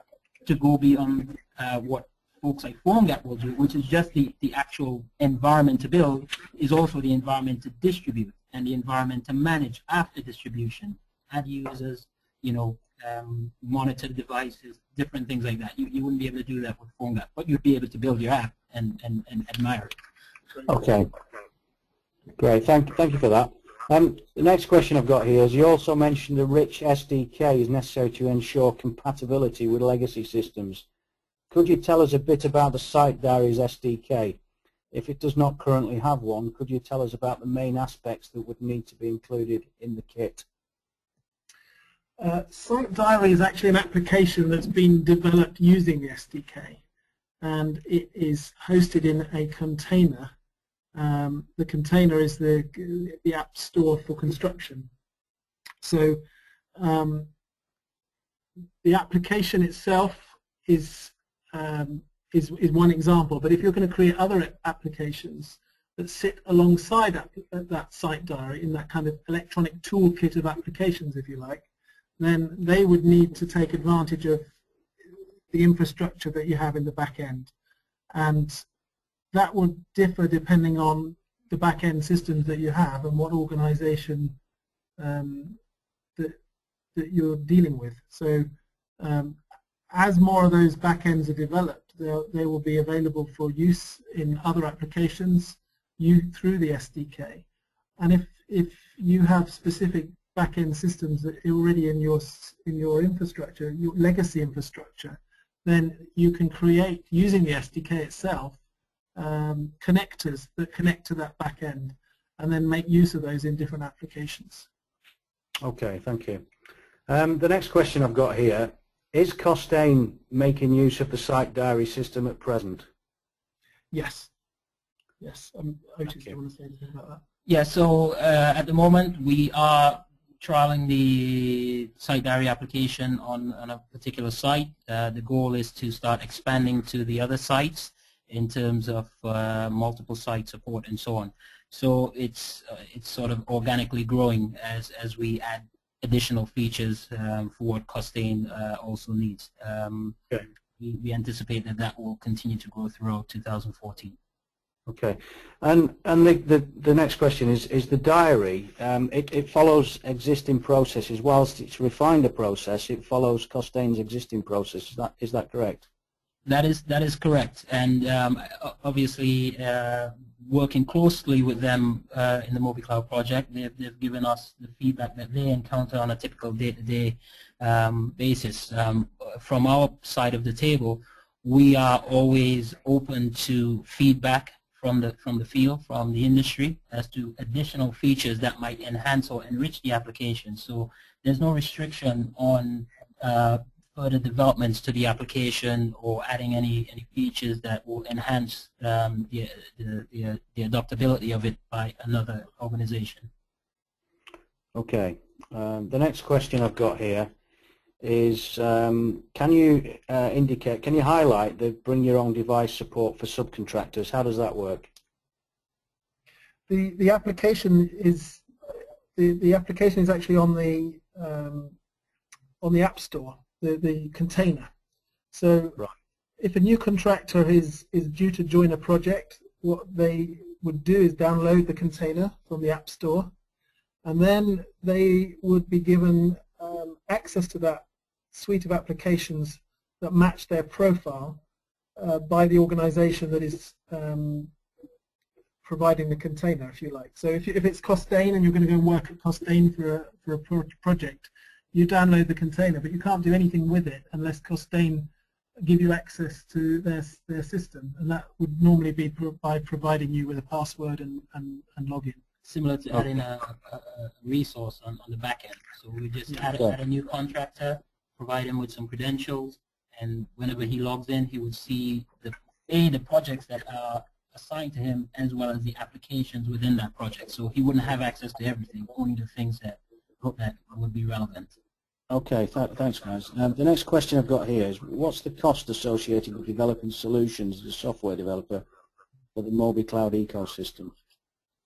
to go beyond uh, what folks like PhoneGap will do, which is just the, the actual environment to build, is also the environment to distribute and the environment to manage after distribution, add users, you know, um, monitor devices, different things like that. You, you wouldn't be able to do that with PhoneGap, but you'd be able to build your app and, and, and admire it. Okay. Great. Thank, thank you for that. Um, the next question I've got here is you also mentioned a rich SDK is necessary to ensure compatibility with legacy systems. Could you tell us a bit about the Site Diaries SDK? If it does not currently have one, could you tell us about the main aspects that would need to be included in the kit? Uh, Site Diary is actually an application that's been developed using the SDK and it is hosted in a container. Um, the container is the, the app store for construction. So um, the application itself is, um, is, is one example, but if you're going to create other applications that sit alongside that, that site diary in that kind of electronic toolkit of applications, if you like, then they would need to take advantage of the infrastructure that you have in the back end. And that will differ depending on the back end systems that you have and what organization um, that, that you're dealing with. So um, as more of those back ends are developed, they will be available for use in other applications you, through the SDK. And if, if you have specific back-end systems that are already in your in your infrastructure, your legacy infrastructure, then you can create using the SDK itself um, connectors that connect to that back end and then make use of those in different applications. Okay, thank you. Um, the next question I've got here, is Costain making use of the site diary system at present? Yes. Yes. Um, Otis, do you want to say anything about that? Yeah, so uh, at the moment we are trialing the site diary application on, on a particular site. Uh, the goal is to start expanding to the other sites in terms of uh, multiple site support and so on. So it's uh, it's sort of organically growing as as we add additional features um, for what Costain uh, also needs. Um, Okay. we, we anticipate that that will continue to grow throughout 2014. Okay, and and the the, the next question is is the diary. Um, it it follows existing processes. Whilst it's refined a process, it follows Costain's existing process. Is that is that correct? That is that is correct, and um, obviously uh, working closely with them uh, in the MobiCloud project, they've, they've given us the feedback that they encounter on a typical day-to-day um, basis. Um, from our side of the table, we are always open to feedback from the from the field, from the industry, as to additional features that might enhance or enrich the application. So there's no restriction on uh, further developments to the application or adding any, any features that will enhance um, the, the, the, the adoptability of it by another organization. Okay. Um, the next question I've got here is um, can you uh, indicate, can you highlight the bring your own device support for subcontractors? How does that work? The the application is the the application is actually on the um, on the App Store, the the container. So Right. if a new contractor is is due to join a project, what they would do is download the container from the App Store, and then they would be given um, access to that suite of applications that match their profile uh, by the organization that is um, providing the container, if you like. So if, you, if it's Costain and you're going to go and work at Costain for a, for a pro project, you download the container, but you can't do anything with it unless Costain give you access to their, their system, and that would normally be pro by providing you with a password and, and, and login. Similar to Okay. adding a, a, a resource on, on the back end. So we just add, Okay. add a new contractor, provide him with some credentials, and whenever he logs in, he would see the, A, the projects that are assigned to him as well as the applications within that project. So he wouldn't have access to everything, only the things that, that would be relevant. Okay, th thanks guys. Um, the next question I've got here is what's the cost associated with developing solutions as a software developer for the MobiCloud ecosystem?